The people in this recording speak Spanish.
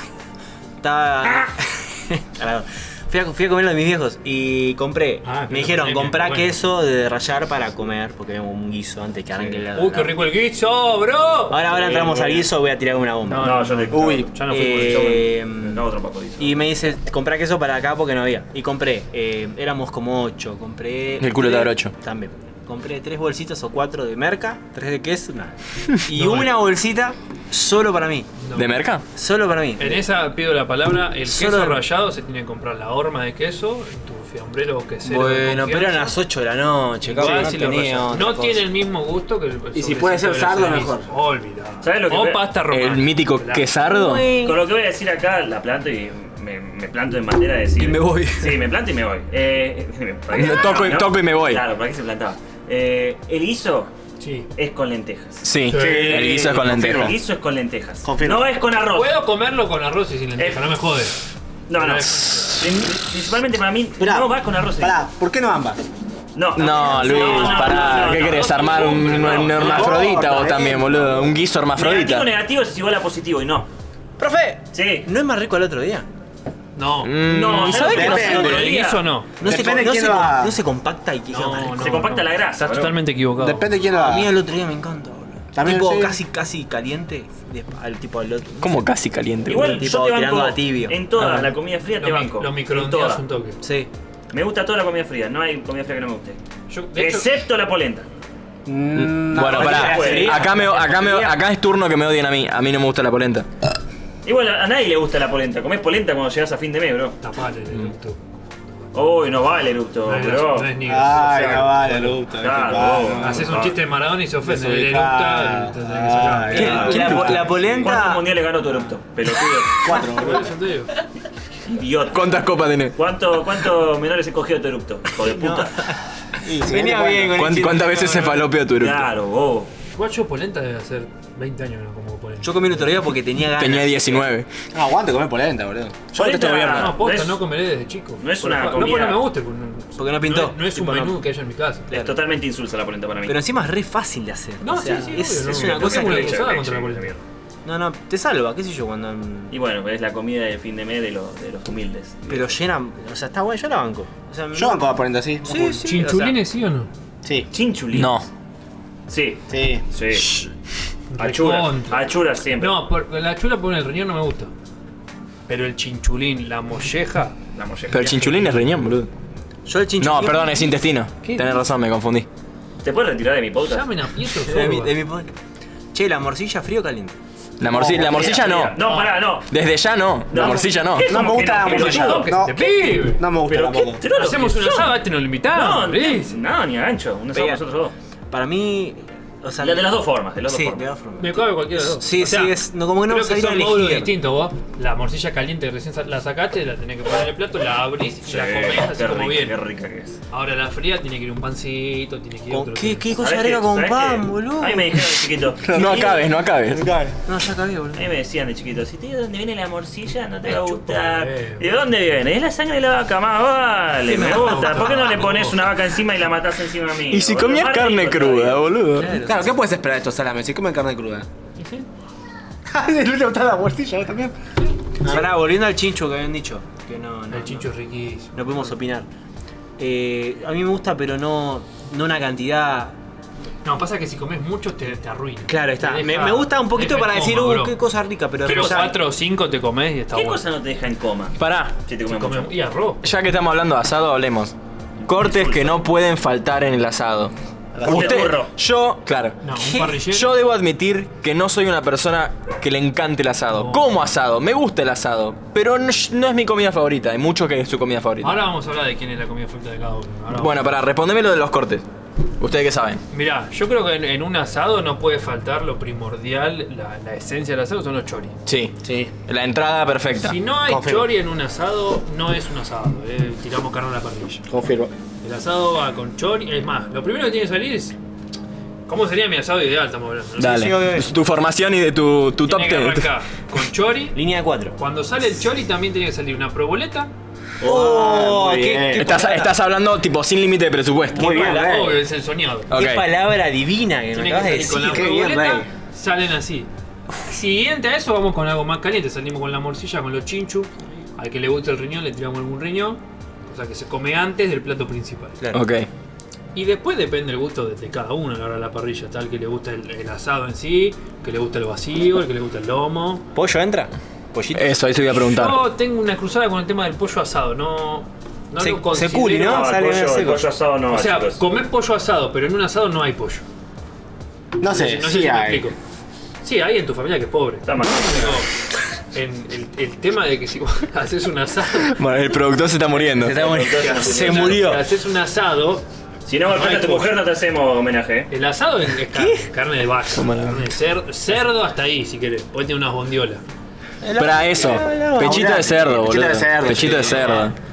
Estaba. Carajo. Fui a, fui a comer a los de mis viejos y compré. Ah, pero me dijeron, pandemia, comprá bueno. queso de rallar para comer, porque había un guiso antes que arranque la. Uy, qué rico el guiso, bro. Ahora, ahora Bien, entramos muy al bien. guiso, voy a tirar una bomba. No, yo no. Uy, ya no fui por el show. eh, me cago otro papo, dice. Y me dice, comprá queso para acá porque no había. Y compré, eh, éramos como ocho, compré... El culo tres- te habrá ocho. También. Compré tres bolsitas o cuatro de merca, tres de queso, nada. Y una bolsita solo para mí, ¿De merca? solo para mí. En esa pido la palabra, el queso Solo- rallado se tiene que comprar la horma de queso, en tu fiambrero o quesero. de Bueno, pero confianza. eran las 8 de la noche, Igual cabrón, si lo no tenía rallas. otra No cosa. tiene el mismo gusto que el Y si puede ser sardo, mejor. Olvida. ¿Sabes lo que o pe- pasta romana. El mítico Claro. quesardo. Con lo que voy a decir acá, la planto y me, me planto en manera de decir. Y me voy. Sí, me planto y me voy. Eh, ¿para qué se No, toco y- toco y me voy. Claro, ¿para qué se plantaba? Eh, el guiso Sí. es con lentejas. Sí, el guiso es con lenteja. El guiso es con lentejas. Confirmo. No es con arroz. Puedo comerlo con arroz y sin lenteja, Eh. no me jodes. No, no. Pero Principalmente para mí, Esperá, no va con arroz. el Pará, ¿por qué no ambas? guiso. No, No, Luis, pará. ¿Qué querés? ¿Armar un, un- un hermafrodita vos también, boludo? Un guiso Negativo, hermafrodita. negativo es igual a positivo y no. ¡Profe! Sí. ¿No es más rico al otro día? No. Mm, No, ¿sabes ¿sabes qué qué no pasa? el otro ¿El día? guiso no? No se, Depende no, quién se, lo haga. no se compacta y que sea No, más rico. Se compacta la grasa. Estás boludo. totalmente equivocado. Depende quién lo A mí haga. al otro día me encanta, boludo. También tipo sí. casi, casi caliente, de- al tipo al otro. Como casi caliente, Igual boludo. yo Tipo, te tirando banco a tibio. en toda Ah. la comida fría te Lo mi- banco. Lo En microondeas toda. un toque. Sí. Me gusta toda la comida fría, no hay comida fría que no me guste. Yo, de hecho, Excepto la polenta. Bueno, pará. Sí. Acá, me, acá, me, acá es turno que me odien a mí. A mí no me gusta la polenta. Igual a nadie le gusta la polenta. Comés polenta cuando llegas a fin de mes, bro. tapale el eructo. Uy, Mm. no vale el gusto, No es- bro. no es ni- Ay, no vale, Luto. Claro, vos. Haces un chiste de Maradona y se ofende. El Desubicado. eructa. te tenés que sacar. Ay, Que- Ah, que la, la ¿Cuántos polenta. mundiales ganó Toronto? Pelotudo. Cuatro, Por boludo. eso te digo. Idiota. ¿Cuántas copas tenés? ¿Cuántos cuántos menores se cogió Toronto? Hijo de puta. Y si Venía viene bueno. bien con el ¿Cuán- chiste. ¿Cuántas veces se falopea tu eructo? Claro, vos. Igual yo polenta debe hacer 20 años que no como polenta. Yo comí el otro día porque tenía ganas. Tenía 19. No, aguante comer polenta, boludo. Yo detesto gobierno. no, posta, Ah, no es- no comeré desde chico. no es Por una la- No comida- porque no me guste. porque no- Porque no pintó. No, es- no es un Tipo, no. menú que haya en mi casa. Es totalmente insulsa la polenta para mí. Pero encima es re fácil de hacer. No, O sea, sí, sí, es, obvio, es no, una no cosa tengo que. ninguna- usada contra la polenta. No, no, te salva, qué sé yo, cuando. Y bueno, es la comida de fin de mes de los, de los humildes. Pero llena. O sea, está bueno, yo la banco. O sea, Yo banco la polenta, sí. Sí, sí. ¿Chinchulines sí o no? Sí, Chinchulín. No. Sí. sí. Sí. Achura. Recontra. Achura siempre. No, por- la chula por el riñón no me gusta. Pero el chinchulín, la molleja. La molleja. Pero el chinchulín es riñón, boludo. Yo el chinchulín. No, perdón, es intestino. ¿Qué? Tenés razón, me confundí. ¿Te puedes retirar de mi podcast? Llamen a Pietro De mi, Sorba. de mi pod- Che, la morcilla frío o caliente. La, morci- la morcilla no. No, pará, no. Desde ya no. La No. morcilla no. ¿Qué? No me ¿Cómo que gusta la no? Pero morcilla. yo, que No, se te pibe. no me gusta Pero la qué polenta. trolo Hacemos que un asado, sos. este no lo No, invitamos. ¿ves? no, ni a gancho. Un asado Pega. nosotros Para mí. O sea, dos. La de las dos formas, de las dos Sí, formas. de dos formas. Me cabe cualquiera de los dos. Sí, sí, es- no, como que no creo me que sabía son módulos elegir. distintos, vos. La morcilla caliente recién sa- la sacaste, la tenés que poner en el plato, la abrís y Sí, la comés así qué como rica, bien. Qué rica que es. Ahora la fría tiene que ir un pancito, tiene que ir Con- otro. ¿Qué, qué cosa ¿Sabés agrega qué? con ¿Sabés pan, qué? boludo? A mí me dijeron de chiquito. No acabes, no acabes. No, ya acabé, boludo. A mí me decían de chiquito, si te digo dónde viene la morcilla, no te va a chupa gustar. un huevo. ¿De dónde viene? Es la sangre de la vaca, más vale, me gusta. ¿Por qué no le pones una vaca encima y la matás encima a mí? Y si comías carne cruda, boludo. Claro, ¿qué puedes esperar de estos salames? Si comen carne cruda. le gusta la morcilla también. Pará, volviendo al chincho que habían dicho. Que no, no. El chincho no, es riquísimo. no pudimos opinar. Eh, a mí me gusta, pero no, no una cantidad. No, pasa que si comes mucho te, te arruina. Claro, está. Te Me, deja- me gusta un poquito te deja para en decir, coma, uh, bro. qué cosa rica, pero, Pero ya- cuatro o cinco te comes y está ¿Qué bueno. cosa no te deja en coma? Pará, Si Te te comes comes- mucho. y arroz. ya que estamos hablando de asado, hablemos. Cortes que no pueden faltar en el asado. Asado de burro. yo, claro. No, un ¿Qué? parrillero. Yo debo admitir que no soy una persona que le encante el asado. No. Como asado, me gusta el asado, pero no, no es mi comida favorita. Hay mucho que es su comida favorita. Ahora vamos a hablar de quién es la comida favorita de cada uno. Ahora vamos. bueno, pará, respondeme lo de los cortes. Ustedes que saben. Mirá, yo creo que en, en un asado no puede faltar lo primordial, la, la esencia del asado son los choris. Sí. La entrada perfecta. Si no hay confirmo. chori en un asado, no es un asado. eh, tiramos carne a la parrilla. Confirmo. El asado va con chori. Es más, lo primero que tiene que salir es. ¿Cómo sería mi asado ideal? Estamos hablando. ¿no? Dale. sí, obvio. tu formación y de tu, tu top Tiene que 10. arrancar con chori. Línea de cuatro. Cuando sale el chori, también tiene que salir una proboleta. Ah, Oh, qué- qué, Estás, estás hablando tipo sin límite de presupuesto. Muy bien, eh. Obvio, Rey. es el soñado. Ok. Qué palabra divina que me Tiene que acabas de salir con decir. la qué bien, proboleta. Rey. Salen así. Siguiente a eso, vamos con algo más caliente. Salimos con la morcilla, con los chinchu. Al que le gusta el riñón le tiramos algún riñón, cosa que se come antes del plato principal. Claro. Ok. Y después depende el gusto de, de cada uno a la hora de la parrilla. Tal que le gusta el, el asado en sí, que le gusta el vacío, el que le gusta el lomo. ¿Pollo entra? ¿Pollito? Eso, ahí te voy a preguntar. Yo tengo una cruzada con el tema del pollo asado, no, no Se- lo considero. se culi, ¿no? el sale Ah, pollo, seco. el pollo asado no O va, sea, chicos. comés pollo asado, pero en un asado no hay pollo. No sé, No sé sí si me hay. explico. Sí, hay en tu familia que es pobre. Está mal. Pero en el, el tema de que si vos haces un asado. Bueno, el productor se está muriendo. Se, está muriendo. Se murió. Si haces un asado, Si no golpeaste a tu mujer, no te hacemos homenaje. ¿eh? el asado es, es car- carne de vaca, carne de cer- cerdo hasta ahí, si querés. Podés tener unas bondiolas. Para eso. Pechito de cerdo, boludo. Pechito de cerdo. Pechito de sí. cerdo.